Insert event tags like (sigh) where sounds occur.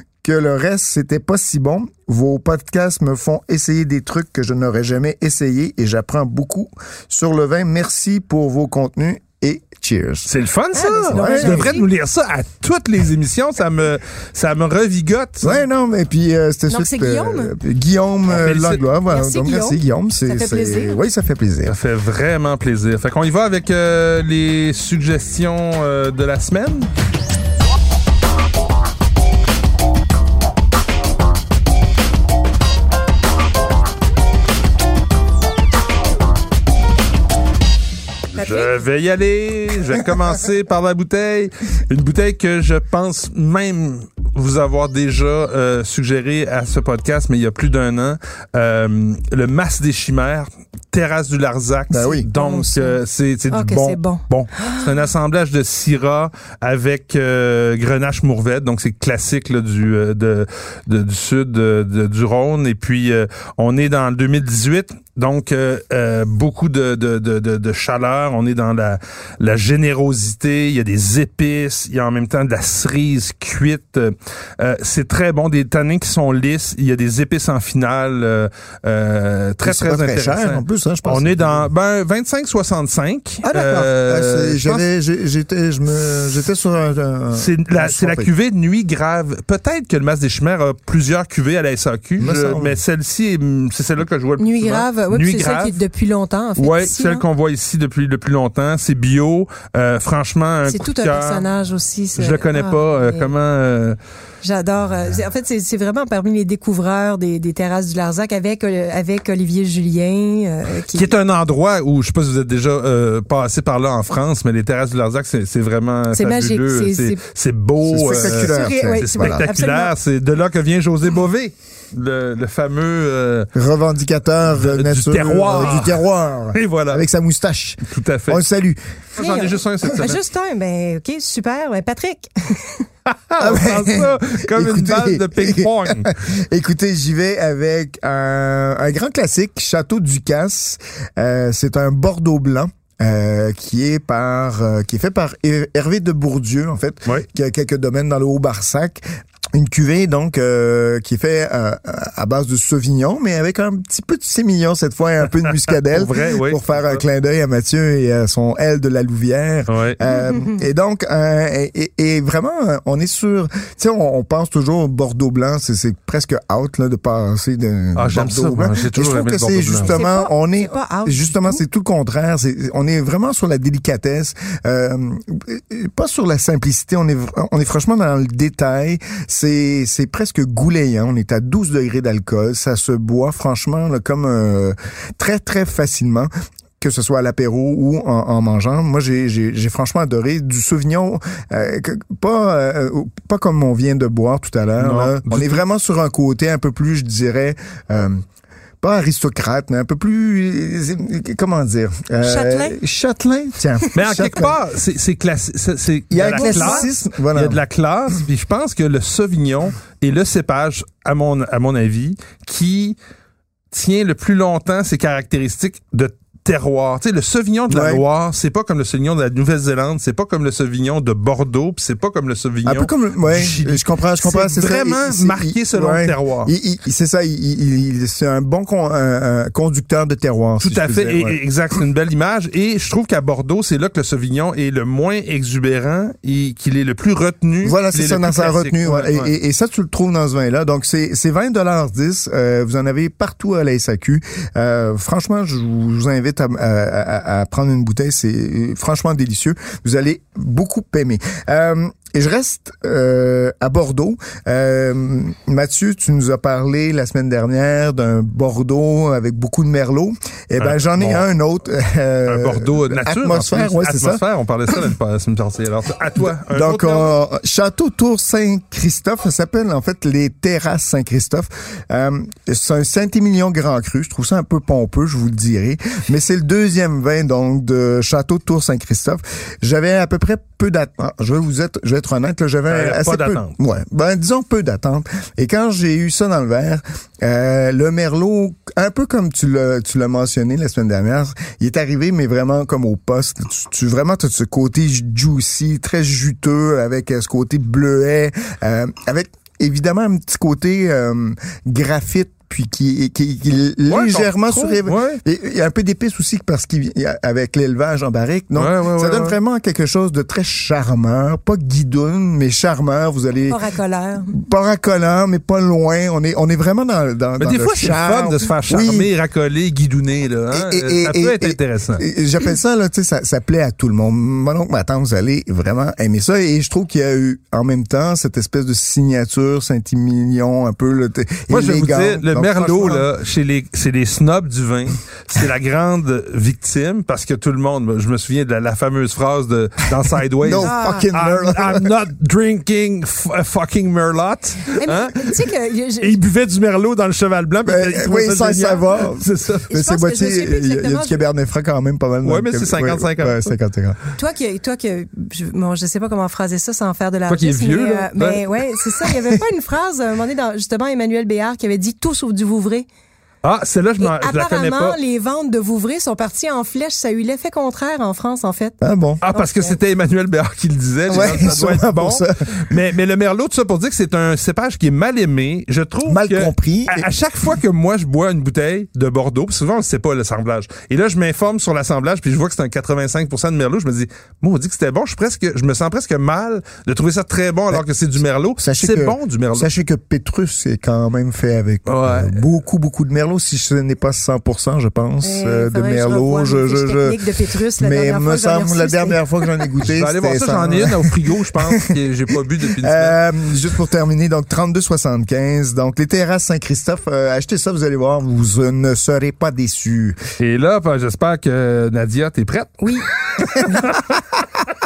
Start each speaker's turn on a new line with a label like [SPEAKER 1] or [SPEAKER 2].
[SPEAKER 1] que le reste c'était pas si bon. Vos podcasts me font essayer des trucs que je n'aurais jamais essayé et j'apprends beaucoup sur le vin. Merci pour vos contenus et cheers.
[SPEAKER 2] C'est le fun, ça.
[SPEAKER 3] ben, c'est
[SPEAKER 2] Ouais,
[SPEAKER 1] Ah, dommage. Ah.
[SPEAKER 2] tu devrais nous lire ça à toutes les émissions. Ça me, ça me revigote. ça.
[SPEAKER 1] Ouais, non, mais puis euh, c'était suite,
[SPEAKER 3] Donc, c'est Guillaume?
[SPEAKER 1] euh, Guillaume
[SPEAKER 2] On
[SPEAKER 1] euh,
[SPEAKER 2] félicite.
[SPEAKER 1] Langlois, voilà.
[SPEAKER 3] Merci,
[SPEAKER 1] Donc, merci Guillaume, c'est
[SPEAKER 3] Ça fait
[SPEAKER 1] c'est-
[SPEAKER 3] plaisir.
[SPEAKER 1] Oui, ça fait plaisir.
[SPEAKER 2] Ça fait vraiment plaisir. Fait qu'on y va avec euh, les suggestions euh, de la semaine. Je vais y aller. Je vais
[SPEAKER 1] (laughs)
[SPEAKER 2] commencer par la bouteille. Une bouteille que je pense même vous avoir déjà euh, suggéré à ce podcast, mais il y a plus d'un an. Euh, le Mas des Chimères, Terrasse du Larzac.
[SPEAKER 1] Ben oui.
[SPEAKER 2] Donc, euh, c'est c'est
[SPEAKER 3] Ah,
[SPEAKER 2] du
[SPEAKER 3] que
[SPEAKER 2] bon.
[SPEAKER 3] c'est bon.
[SPEAKER 2] C'est un assemblage de Syrah avec euh, Grenache Mourvèdre. Donc, c'est classique là, du, euh, de, de- du sud euh, de- du Rhône. Et puis, euh, on est dans le 2018. Donc, euh, euh, beaucoup de, de, de, de, de chaleur. On est dans la, la générosité. Il y a des épices. Il y a en même temps de la cerise cuite. Euh, c'est très bon. Des tanins qui sont lisses. Il y a des épices en finale. euh, euh, très,
[SPEAKER 1] C'est
[SPEAKER 2] très,
[SPEAKER 1] pas très
[SPEAKER 2] intéressant.
[SPEAKER 1] cher en plus, hein, je pense.
[SPEAKER 2] On est dans ben euh, 25 65.
[SPEAKER 1] Ah d'accord. Ah, c'est- j'avais- j'ai- j'étais, je me, j'étais sur un. un-
[SPEAKER 2] c'est
[SPEAKER 1] Ah, je me
[SPEAKER 2] la,
[SPEAKER 1] suis
[SPEAKER 2] c'est la
[SPEAKER 1] trompé.
[SPEAKER 2] cuvée de nuit grave. Peut-être que le Mas des Chimères a plusieurs cuvées à la SAQ,
[SPEAKER 1] Me
[SPEAKER 2] je-
[SPEAKER 1] semble.
[SPEAKER 2] mais celle-ci, est- c'est celle-là que je vois le plus
[SPEAKER 3] Nuit
[SPEAKER 2] souvent.
[SPEAKER 3] grave. Oui,
[SPEAKER 2] Nuit
[SPEAKER 3] puis c'est celle
[SPEAKER 2] grave.
[SPEAKER 3] qui est depuis longtemps, en fait.
[SPEAKER 2] Ouais,
[SPEAKER 3] ici,
[SPEAKER 2] celle
[SPEAKER 3] hein.
[SPEAKER 2] qu'on voit ici depuis le plus longtemps. C'est bio. Euh, franchement, un
[SPEAKER 3] C'est
[SPEAKER 2] coup
[SPEAKER 3] tout
[SPEAKER 2] de
[SPEAKER 3] un
[SPEAKER 2] cœur.
[SPEAKER 3] personnage aussi. c'est-
[SPEAKER 2] Je le connais
[SPEAKER 3] ah,
[SPEAKER 2] pas. euh,
[SPEAKER 3] mais
[SPEAKER 2] comment euh,
[SPEAKER 3] J'adore. euh, c'est- En fait, c'est- c'est vraiment parmi les découvreurs des, des terrasses du Larzac avec, euh, avec Olivier Julien. euh, qui,
[SPEAKER 2] qui est un endroit où je sais pas si vous êtes déjà euh, passé par là en France, mais les terrasses du Larzac, c'est c'est vraiment
[SPEAKER 3] C'est magique,
[SPEAKER 2] fabuleux.
[SPEAKER 3] c'est-
[SPEAKER 2] C'est
[SPEAKER 3] c'est-
[SPEAKER 2] c'est beau.
[SPEAKER 1] C'est
[SPEAKER 2] euh,
[SPEAKER 1] spectaculaire.
[SPEAKER 3] c'est-
[SPEAKER 1] tiens.
[SPEAKER 3] ouais,
[SPEAKER 2] C'est
[SPEAKER 3] c'est- voilà.
[SPEAKER 2] spectaculaire. C'est de là que vient José Bové, le, le fameux. euh,
[SPEAKER 1] Revendicateur euh,
[SPEAKER 2] du
[SPEAKER 1] nature,
[SPEAKER 2] terroir.
[SPEAKER 1] euh, du terroir,
[SPEAKER 2] et voilà.
[SPEAKER 1] avec sa moustache.
[SPEAKER 2] Tout à fait.
[SPEAKER 1] On le salue.
[SPEAKER 2] J'en ai juste un cette
[SPEAKER 3] Ah,
[SPEAKER 2] semaine.
[SPEAKER 3] Juste un, ben ok, super. Ben, Patrick,
[SPEAKER 2] Ah, on
[SPEAKER 1] ben, (laughs)
[SPEAKER 2] sent ça comme une
[SPEAKER 1] écoutez.
[SPEAKER 2] balle de ping-pong.
[SPEAKER 1] (laughs) Écoutez, j'y vais avec un, un grand classique, Château Ducasse. Euh, c'est un Bordeaux blanc. euh, qui est par euh, qui est fait par Her- Hervé de Bourdieu en fait
[SPEAKER 2] Ouais.
[SPEAKER 1] qui a quelques domaines dans le Haut-Barsac une cuvée donc euh, qui est fait euh, à base de Sauvignon mais avec un petit peu de sémillon cette fois et un peu de muscadelle
[SPEAKER 2] (laughs) Pour vrai, oui,
[SPEAKER 1] pour faire
[SPEAKER 2] c'est
[SPEAKER 1] un
[SPEAKER 2] ça.
[SPEAKER 1] clin d'œil à Mathieu et à son L de la Louvière
[SPEAKER 2] Ouais.
[SPEAKER 3] (laughs)
[SPEAKER 1] euh, et donc, euh, et, et- et vraiment, euh, on est sur. Tu sais, on, on pense toujours au Bordeaux blanc, c'est- c'est presque out là, de passer de
[SPEAKER 2] Ah, j'aime
[SPEAKER 1] Bordeaux
[SPEAKER 2] ça, moi.
[SPEAKER 1] blanc.
[SPEAKER 2] J'ai
[SPEAKER 1] Et
[SPEAKER 2] toujours
[SPEAKER 1] je
[SPEAKER 2] aimé
[SPEAKER 1] trouve
[SPEAKER 2] le
[SPEAKER 1] que
[SPEAKER 2] Bordeaux
[SPEAKER 1] c'est
[SPEAKER 2] blanc.
[SPEAKER 1] justement,
[SPEAKER 3] C'est pas-
[SPEAKER 1] on est,
[SPEAKER 3] c'est
[SPEAKER 2] (laughs)
[SPEAKER 3] pas out du
[SPEAKER 1] justement,
[SPEAKER 3] tout.
[SPEAKER 1] c'est tout le contraire. C'est- on est vraiment sur la délicatesse, euh, pas sur la simplicité. On est, vr- on est franchement dans le détail. C'est, c'est presque gouléant. On est à 12 degrés d'alcool. Ça se boit franchement là, comme euh, très très facilement que ce soit à l'apéro ou en, en mangeant. Moi, j'ai, j'ai, j'ai franchement adoré du Sauvignon, euh, que- pas euh, pas comme on vient de boire tout à l'heure.
[SPEAKER 2] Non,
[SPEAKER 1] là.
[SPEAKER 2] du
[SPEAKER 1] On est vraiment sur un côté un peu plus, je dirais. euh, pas aristocrate, mais un peu plus... euh, Comment dire? Euh,
[SPEAKER 3] Châtelain?
[SPEAKER 1] Châtelain, tiens.
[SPEAKER 2] Mais en quelque
[SPEAKER 1] Châtelain.
[SPEAKER 2] part, c'est c'est classi- c'est- c'est-
[SPEAKER 1] Il y a
[SPEAKER 2] de
[SPEAKER 1] un
[SPEAKER 2] la classe.
[SPEAKER 1] classicisme.
[SPEAKER 2] Il y
[SPEAKER 1] Voilà.
[SPEAKER 2] a de la classe, puis je pense que le Sauvignon est le cépage, à mon, à mon avis, qui tient le plus longtemps ses caractéristiques de terroir. Tu sais, le Sauvignon de
[SPEAKER 1] Ouais.
[SPEAKER 2] la Loire, c'est pas comme le Sauvignon de la Nouvelle-Zélande, c'est pas comme le Sauvignon de Bordeaux, puis c'est pas comme le Sauvignon.
[SPEAKER 1] Un peu comme... le- Ouais,
[SPEAKER 2] du Chili.
[SPEAKER 1] je comprends, Ah, je comprends.
[SPEAKER 2] c'est
[SPEAKER 1] ça.
[SPEAKER 2] vraiment
[SPEAKER 1] Et- c'est-
[SPEAKER 2] marqué
[SPEAKER 1] il-
[SPEAKER 2] selon
[SPEAKER 1] ouais.
[SPEAKER 2] le terroir.
[SPEAKER 1] Il- il- c'est ça, il- il- il- c'est un bon con- un- un conducteur de terroir.
[SPEAKER 2] Tout
[SPEAKER 1] si
[SPEAKER 2] à
[SPEAKER 1] je puis
[SPEAKER 2] fait,
[SPEAKER 1] dire,
[SPEAKER 2] et-
[SPEAKER 1] ouais.
[SPEAKER 2] et- exact, c'est une belle image. Et je trouve qu'à Bordeaux, c'est là que le Sauvignon est le moins exubérant et qu'il est le plus retenu.
[SPEAKER 1] Voilà,
[SPEAKER 2] qu'il
[SPEAKER 1] c'est
[SPEAKER 2] est
[SPEAKER 1] ça,
[SPEAKER 2] le
[SPEAKER 1] dans
[SPEAKER 2] plus
[SPEAKER 1] sa
[SPEAKER 2] classique.
[SPEAKER 1] retenue. ouais.
[SPEAKER 2] Ouais,
[SPEAKER 1] Et-
[SPEAKER 2] ouais.
[SPEAKER 1] Et, et ça, tu le trouves dans ce vin-là. Donc, c'est c'est 20 10 Euh, Vous en avez partout à la SAQ. Euh, franchement, je vous je vous invite invite à, à, à, à prendre une bouteille. C'est euh, franchement délicieux. Vous allez beaucoup aimer. Euh, et je reste euh, à Bordeaux. Euh, Mathieu, tu nous as parlé la semaine dernière d'un Bordeaux avec beaucoup de merlot. Eh ben, j'en ai bon, un autre.
[SPEAKER 2] Euh, un Bordeaux nature.
[SPEAKER 1] Atmosphère, en fait. ouais, c'est ça.
[SPEAKER 2] Atmosphère, on parlait ça la semaine passée. Alors, à toi. Un
[SPEAKER 1] Donc,
[SPEAKER 2] autre
[SPEAKER 1] Château Tour Saint-Christophe, ça s'appelle en fait les Terrasses Saint-Christophe. Euh, c'est un Saint-Émilion Grand Cru. Je trouve ça un peu pompeux, je vous le dirai. Mais c'est le deuxième vin donc de Château Tour Saint-Christophe. J'avais à peu près peu d'attente. Je vais vous être, je vais être honnête, là, j'avais euh, assez
[SPEAKER 2] pas
[SPEAKER 1] peu. Ouais, ben disons peu d'attente. Et quand j'ai eu ça dans le verre, euh, le merlot, un peu comme tu l'as, tu l'as mentionné la semaine dernière, il est arrivé mais vraiment comme au poste. Tu, tu vraiment as ce côté juicy, très juteux, avec euh, ce côté bleuet, euh, avec évidemment un petit côté euh, graphite puis qui, qui, qui ouais, légèrement sur ouais. et, et, un peu d'épices aussi parce qu'il avec l'élevage en barrique donc ouais, ça donne vraiment quelque chose de très charmeur pas guidoune mais charmeur vous allez
[SPEAKER 3] pas racoleur
[SPEAKER 1] pas racoleur mais pas loin on est on est vraiment dans dans
[SPEAKER 2] mais
[SPEAKER 1] dans
[SPEAKER 2] des
[SPEAKER 1] le
[SPEAKER 2] fois c'est fun de se faire charmer oui. racoler guidonner là hein? et, et, ça peut être intéressant
[SPEAKER 1] j'appelle ça là tu sais ça, ça, plaît à tout le monde mon oncle ma tante vous allez vraiment aimer ça et je trouve qu'il y a eu en même temps cette espèce de signature Saint-Emilion un peu là,
[SPEAKER 2] moi je vous dire, le Merlot, là, chez les, c'est les snobs du vin. C'est la grande victime parce que tout le monde, je me souviens de la, la fameuse phrase de, dans
[SPEAKER 1] (laughs)
[SPEAKER 2] Sideways.
[SPEAKER 1] no fucking
[SPEAKER 2] Ah,
[SPEAKER 1] Merlot.
[SPEAKER 2] I'm, I'm, not drinking fucking Merlot. Hein?
[SPEAKER 3] Mais, mais, que,
[SPEAKER 2] je... Et il buvait du Merlot dans le cheval blanc.
[SPEAKER 1] Ben,
[SPEAKER 2] il
[SPEAKER 1] oui, sans savoir. C'est ça. Mais c'est moitié, il y, a du Cabernet Franc quand même pas mal.
[SPEAKER 2] Oui, mais c'est 50-50.
[SPEAKER 1] Ouais, 50 -50.
[SPEAKER 3] Toi qui, toi qui, je, bon, je sais pas comment phraser ça sans faire de la.
[SPEAKER 2] Toi qui est vieux.
[SPEAKER 3] Mais, euh, mais ouais, c'est ça. Il y avait pas une phrase, à un moment donné, dans, justement, Emmanuel Béard qui avait dit tout sauf du Vouvray.
[SPEAKER 2] Ah, celle-là, je, je, la connais pas.
[SPEAKER 3] Apparemment, les ventes de Vouvray sont parties en flèche. Ça a eu l'effet contraire en France, en fait.
[SPEAKER 1] Ah bon?
[SPEAKER 2] Ah, parce okay. que c'était Emmanuel Béard qui le disait.
[SPEAKER 1] Ouais, ça doit être bon. Ça.
[SPEAKER 2] Mais, mais le Merlot, tout ça pour dire que c'est un cépage qui est mal aimé. Je trouve
[SPEAKER 1] Mal
[SPEAKER 2] que Ah,
[SPEAKER 1] compris.
[SPEAKER 2] À, à, chaque fois que moi, je bois une bouteille de Bordeaux, souvent, on ne sait pas l'assemblage. Et là, je m'informe sur l'assemblage, puis je vois que c'est un 85 de Merlot. Je me dis, moi, on dit que c'était bon. Je, suis presque, je me sens presque mal de trouver ça très bon alors que c'est du Merlot. C'est bon, du Merlot.
[SPEAKER 1] Ben, Sachez que Pétrus est quand même fait avec ouais. euh, beaucoup, beaucoup de Merlot si ce n'est pas 100%, je pense,
[SPEAKER 2] Eh,
[SPEAKER 1] ouais, euh, de Merlot.
[SPEAKER 3] Je, je, je... De Pétrus, la
[SPEAKER 1] mais me semble,
[SPEAKER 3] reçu,
[SPEAKER 1] la dernière fois que
[SPEAKER 2] (laughs)
[SPEAKER 1] j'en ai goûté,
[SPEAKER 2] je vais aller voir ça, j'en ai une au frigo, je pense, que j'ai pas bu depuis une
[SPEAKER 1] euh, Juste pour terminer, donc 32,75. Donc, les terrasses Saint-Christophe, euh, achetez ça, vous allez voir, vous ne serez pas déçus.
[SPEAKER 2] Et là, ben, j'espère que Nadia, t'es prête?
[SPEAKER 3] Oui. (laughs)